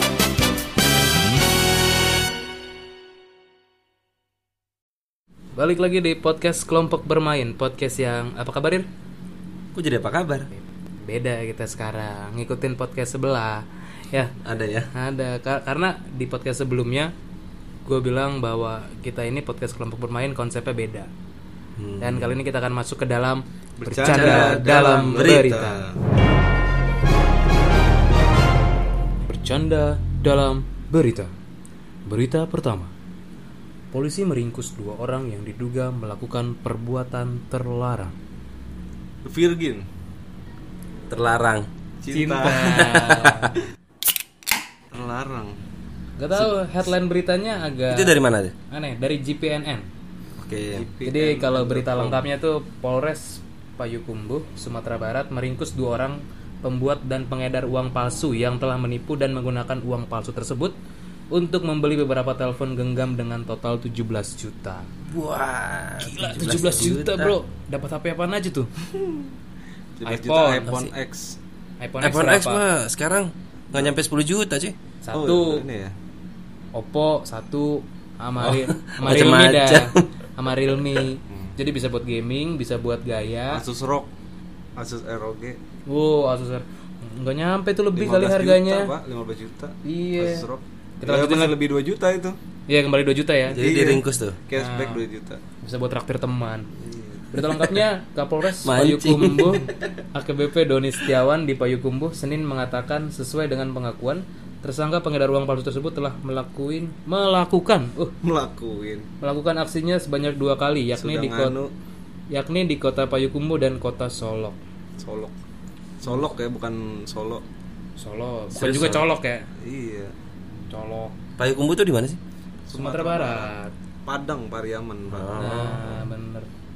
lagi di podcast kelompok bermain Podcast yang apa kabar Ir? Kok jadi apa kabar? Beda kita sekarang Ngikutin podcast sebelah Ya Ada ya? ada Ka- Karena di podcast sebelumnya Gue bilang bahwa kita ini podcast kelompok bermain konsepnya beda Hmm. Dan kali ini kita akan masuk ke dalam Bercanda dalam berita. Bercanda dalam berita Berita pertama Polisi meringkus dua orang yang diduga melakukan perbuatan terlarang Virgin Terlarang. Cinta, Terlarang Gak tahu headline beritanya agak Itu dari mana aja? aneh dari GPNN. Oke. Jadi kalau berita lengkapnya tuh Polres Payakumbuh Sumatera Barat meringkus dua orang pembuat dan pengedar uang palsu yang telah menipu dan menggunakan uang palsu tersebut untuk membeli beberapa telepon genggam dengan total 17 juta. Wah. Gila, 17 juta, Bro. Dapat HP apaan aja tuh? 17 iPhone. juta iPhone X iPhone, iPhone X X mah sekarang nggak nyampe 10 juta sih. Satu Oh, ini ya Oppo satu sama, Oh, Realme dah sama Realme jadi bisa buat gaming bisa buat gaya. Asus ROG Asus ROG wow Asus R- nggak nyampe tuh lebih 15 kali harganya juta, Pak. 15 juta. Iya. Asus ROG Kita Ya, lanjutin lebih 2 juta itu. Iya kembali 2 juta ya. Jadi Iya. diringkus tuh. Cashback Nah. 2 juta. Bisa buat traktir teman. Berita lengkapnya Kapolres. Payukumbuh AKBP Doni Setiawan di Payukumbuh Senin mengatakan sesuai dengan pengakuan tersangka pengedar uang palsu tersebut telah melakuin melakukan uh, Melakuin melakukan aksinya sebanyak dua kali yakni Sudah di kota nganu yakni di kota Payukumbuh dan kota Solok. Solok Solok ya bukan Solo Solo, bukan juga colok ya. Iya Colok. Payakumbuh tuh di mana sih? Sumatera Barat. Padang Pariaman Pak. Nah, bener.